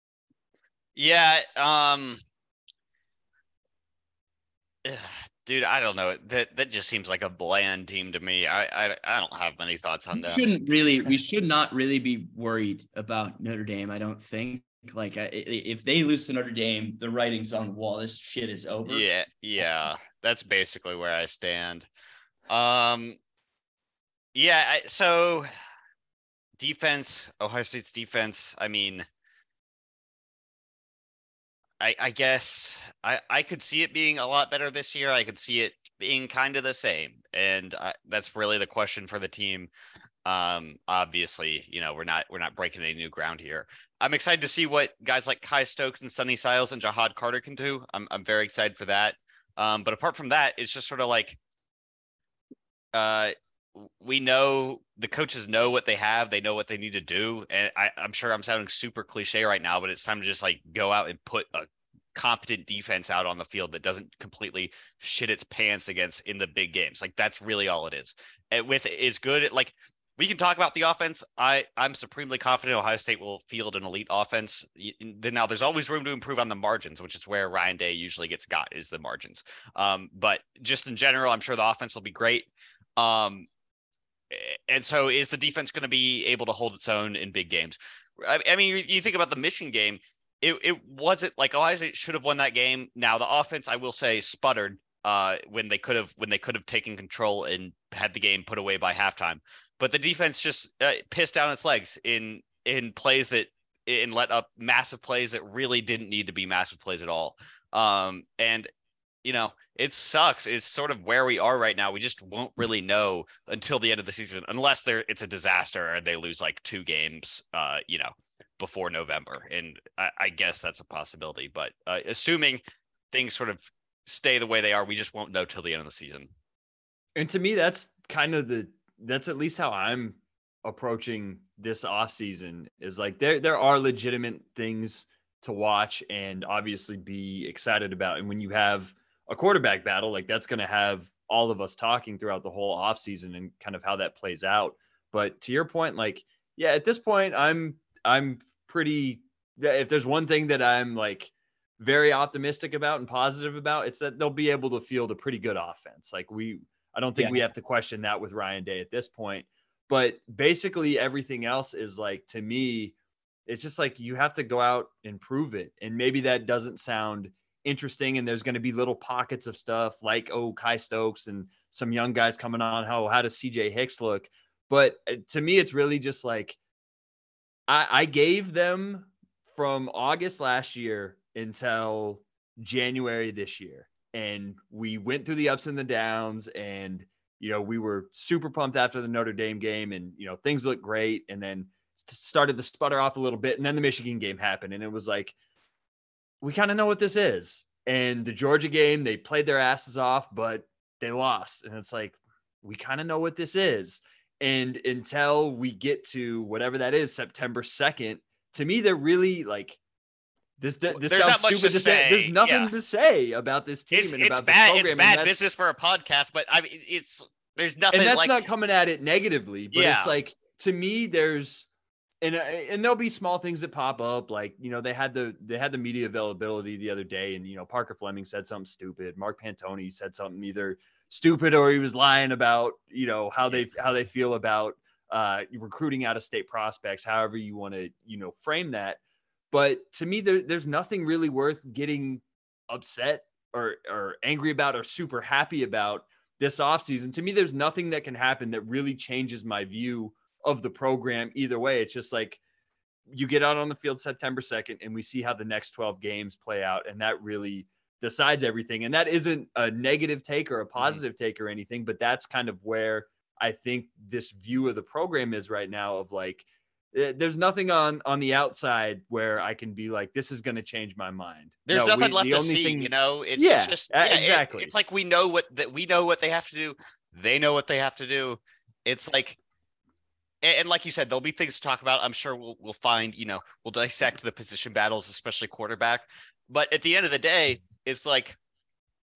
Yeah, um, dude, I don't know. That that just seems like a bland team to me. I I, I don't have many thoughts on that. We shouldn't really. We should not really be worried about Notre Dame. I don't think. like if they lose to Notre Dame, the writing's on the wall. This shit is over. Yeah, yeah, that's basically where I stand. Um, yeah, I, so defense, Ohio State's defense. I mean, I, I guess I, I could see it being a lot better this year. I could see it being kind of the same, and I, that's really the question for the team. Um, obviously, you know we're not we're not breaking any new ground here. I'm excited to see what guys like Kye Stokes and Sonny Styles and Ja'Had Carter can do. I'm I'm very excited for that. Um, but apart from that, it's just sort of like, uh, we know the coaches know what they have, they know what they need to do, and I, I'm sure I'm sounding super cliche right now, but it's time to just like go out and put a competent defense out on the field that doesn't completely shit its pants against in the big games. Like that's really all it is. And with it's good. Like we can talk about the offense. I I'm supremely confident Ohio State will field an elite offense. Now there's always room to improve on the margins, which is where Ryan Day usually gets got is the margins. Um, but just in general, I'm sure the offense will be great. Um, and so is the defense going to be able to hold its own in big games? I, I mean, you think about the Michigan game. It, it wasn't like Ohio State should have won that game. Now the offense, I will say, sputtered uh, when they could have when they could have taken control and had the game put away by halftime. But the defense just uh, pissed down its legs in in plays that and let up massive plays that really didn't need to be massive plays at all. Um, and you know, it sucks. It's sort of where we are right now. We just won't really know until the end of the season, unless there it's a disaster and they lose like two games, uh, you know, before November. And I, I guess that's a possibility. But uh, assuming things sort of stay the way they are, we just won't know till the end of the season. And to me, that's kind of the that's at least how I'm approaching this off season. Is like there there are legitimate things to watch and obviously be excited about. And when you have a quarterback battle, like that's going to have all of us talking throughout the whole offseason and kind of how that plays out. But to your point, like, yeah, at this point, I'm I'm pretty if there's one thing that I'm like very optimistic about and positive about, it's that they'll be able to field a pretty good offense. Like we I don't think yeah. we have to question that with Ryan Day at this point. But basically everything else is like to me, it's just like you have to go out and prove it. And maybe that doesn't sound interesting and there's going to be little pockets of stuff like oh Kye Stokes and some young guys coming on how how does CJ Hicks look but uh, to me it's really just like I I gave them from August last year until January this year and we went through the ups and the downs and you know we were super pumped after the Notre Dame game and you know things looked great and then started to sputter off a little bit and then the Michigan game happened and it was like we kind of know what this is. And the Georgia game, they played their asses off, but they lost. And it's like, we kind of know what this is. And until we get to whatever that is, September 2nd, to me, they're really like, this, this There's sounds stupid to, to say. say. There's nothing yeah. to say about this team it's, and it's about bad, this program. It's bad business for a podcast, but I mean, it's there's nothing. And that's like... not coming at it negatively, but yeah. it's like to me, there's and uh, and there'll be small things that pop up like you know they had the they had the media availability the other day and you know Parker Fleming said something stupid Mark Pantoni said something either stupid or he was lying about you know how they how they feel about uh, recruiting out of state prospects however you want to you know frame that but to me there, there's nothing really worth getting upset or or angry about or super happy about this offseason to me there's nothing that can happen that really changes my view of the program either way. It's just like you get out on the field September 2nd and we see how the next 12 games play out. And that really decides everything. And that isn't a negative take or a mm-hmm. positive mm-hmm. take or anything, but that's kind of where I think this view of the program is right now of like, Eh, there's nothing on on the outside where I can be like, this is going to change my mind. There's no, nothing we, left to see. Thing, you know, it's, yeah, it's just yeah, exactly. It, it's like we know what that we know what they have to do. They know what they have to do. It's like and, and, like you said, there'll be things to talk about. I'm sure we'll we'll find, you know, we'll dissect the position battles, especially quarterback. But at the end of the day, it's like